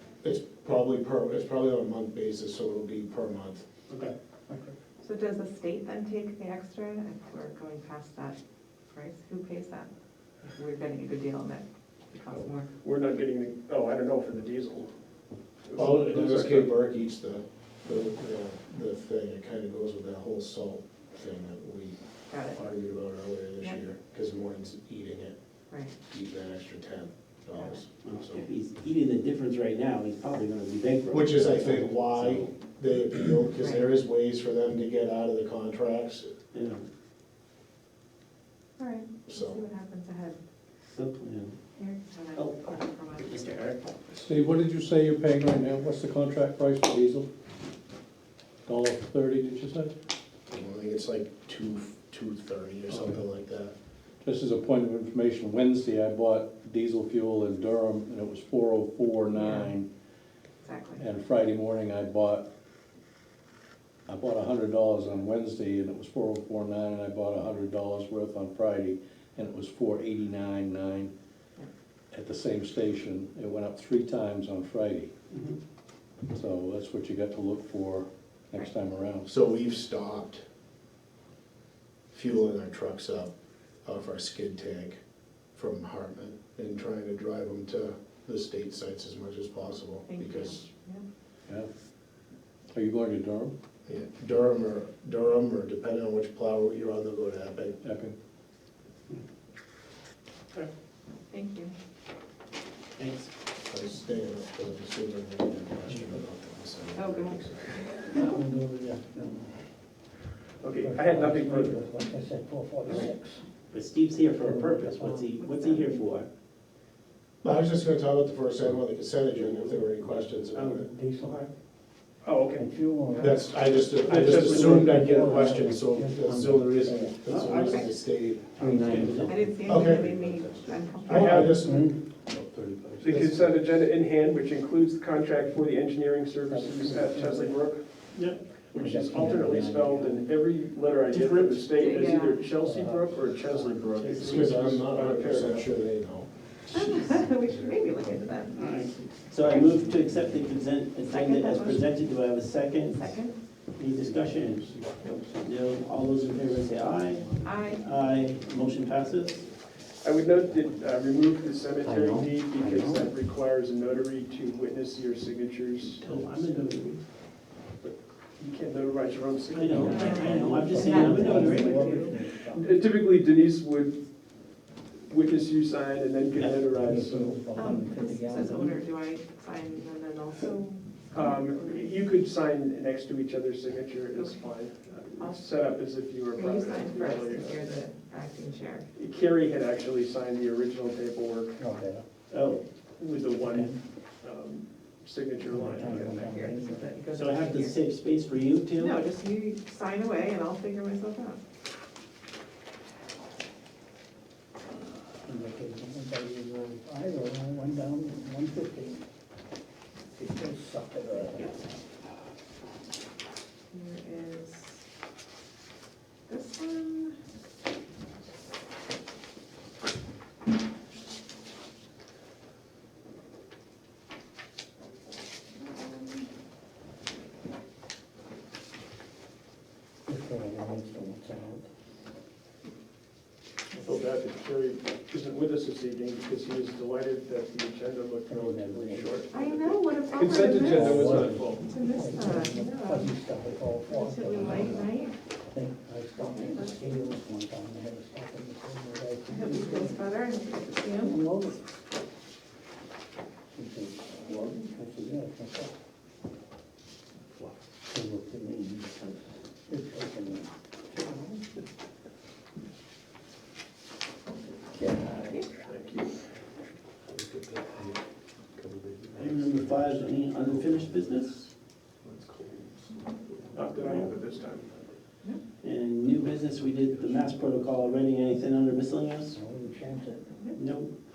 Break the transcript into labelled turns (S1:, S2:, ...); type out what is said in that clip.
S1: it's probably per, it's probably on a month basis, so it'll be per month.
S2: Okay.
S3: So does the state then take the extra if we're going past that price? Who pays that? If we're getting a good deal and that it costs more?
S2: We're not getting the, oh, I don't know for the diesel.
S1: Well, MSK Burke eats the, the, the thing, it kinda goes with that whole salt thing that we
S3: Got it,
S1: argued about earlier this
S3: Yeah.
S1: year, cause Morton's eating it,
S3: right.
S1: eating that extra ten dollars.
S4: If he's eating the difference right now, he's probably gonna be bankrupt.
S1: Which is, I think, why they appeal, cause there is ways for them to get out of the contracts,
S4: Yeah,
S3: All right, we'll see
S1: So-
S3: what happens ahead.
S4: the plan.
S3: Here, and then
S4: Oh.
S3: from us.
S4: Mr. Eric?
S5: Steve, what did you say you're paying right now? What's the contract price for diesel? Dollar thirty, did you say?
S1: I think it's like two, two thirty or something like that.
S5: Just as a point of information, Wednesday I bought diesel fuel in Durham and it was four oh four nine.
S3: Exactly.
S5: And Friday morning I bought, I bought hundred dollars on Wednesday and it was four oh four nine and I bought hundred dollars worth on Friday and it was four eighty-nine nine at the same station. It went up three times on Friday.
S4: Mhm.
S5: So that's what you got to look for next time around.
S1: So we've stopped fueling our trucks up off our skid tank from Hartman and trying to drive them to the state sites as much as possible.
S3: Thank you.
S1: Because
S3: Yeah.
S5: Yeah. Are you going to Durham?
S1: yeah, Durham or, Durham or depending on which plow you're on, they'll go to Epic.
S5: Epping?
S3: Thank you.
S4: Thanks.
S1: I was staying up for the super.
S3: Oh, good one.
S2: Okay, I had nothing further.
S6: Like I said, four forty-six.
S4: But Steve's here for a purpose, what's he, what's he here for?
S1: I was just gonna talk about the first item on the consent agenda, if there were any questions about it.
S6: Diesel
S2: Oh, okay.
S6: and fuel.
S1: That's, I just, I
S2: I
S1: just
S2: just-
S1: assumed I'd get a question, so that's the only reason, that's the only reason I stayed.
S3: I didn't see anything
S1: Okay.
S3: that made me
S2: I
S3: uncomfortable.
S2: have-
S1: just.
S2: The consent agenda in hand, which includes the contract for the engineering services at Chesley Brook. Which is alternately spelled in every letter I get from the state as either Chelsea Brook or Chesley Brook.
S1: It's because I'm not hundred percent sure they know.
S3: We should maybe look into that.
S4: All right. So I move to accept the consent agenda as presented, do I have a second?
S3: Second,
S4: Any discussion? No, all those in favor say aye.
S3: I,
S4: Aye, motion passes.
S2: I would note that uh, remove the cemetery deed because that requires a notary to witness your signatures.
S4: Oh, I'm a notary.
S2: You can't notarize your own
S4: I know,
S2: signature.
S4: I I know, I'm just saying, I'm a notary.
S2: Typically Denise would witness you sign and then get notarized, so.
S3: um, this says owner, do I sign and then also?
S2: Um, You could sign next to each other's signature, it's fine. Uh, Set up as if you were.
S3: Or you
S2: private
S3: sign
S2: entity
S3: first,
S2: earlier.
S3: if you're the acting chair.
S2: Carrie had actually signed the original paperwork
S4: Oh,
S2: with the one um, signature line.
S3: Here, this is it. It goes
S4: so I have
S3: in
S4: to
S3: here.
S4: save space for you too?
S3: No, just you sign away and I'll figure myself out.
S6: Either one down, one fifteen. It just sucked it up.
S3: Here is this one.
S6: Just for the lines to watch
S4: Uh,
S6: out.
S2: I feel bad that Carrie isn't with us this evening because he was delighted that the agenda looked relatively short.
S3: I know, what a bummer to
S2: Consent agenda
S3: miss.
S2: was not full.
S3: To miss that, yeah.
S6: Fuzzy stuff, it all falls.
S3: Relatively late night.
S6: I think I stopped in the stadium one time, I had to stop in the stadium.
S3: I hope he feels better and you get to see him.
S6: Logan. He said, Logan, I said, yeah, it's my son." He looked at me and he said, "It's open."
S4: Item number five, any unfinished business
S2: Not that I have at this time.
S4: and new business? We did the mass protocol already. Anything under miscellaneous?
S6: I wouldn't chance it,
S4: No.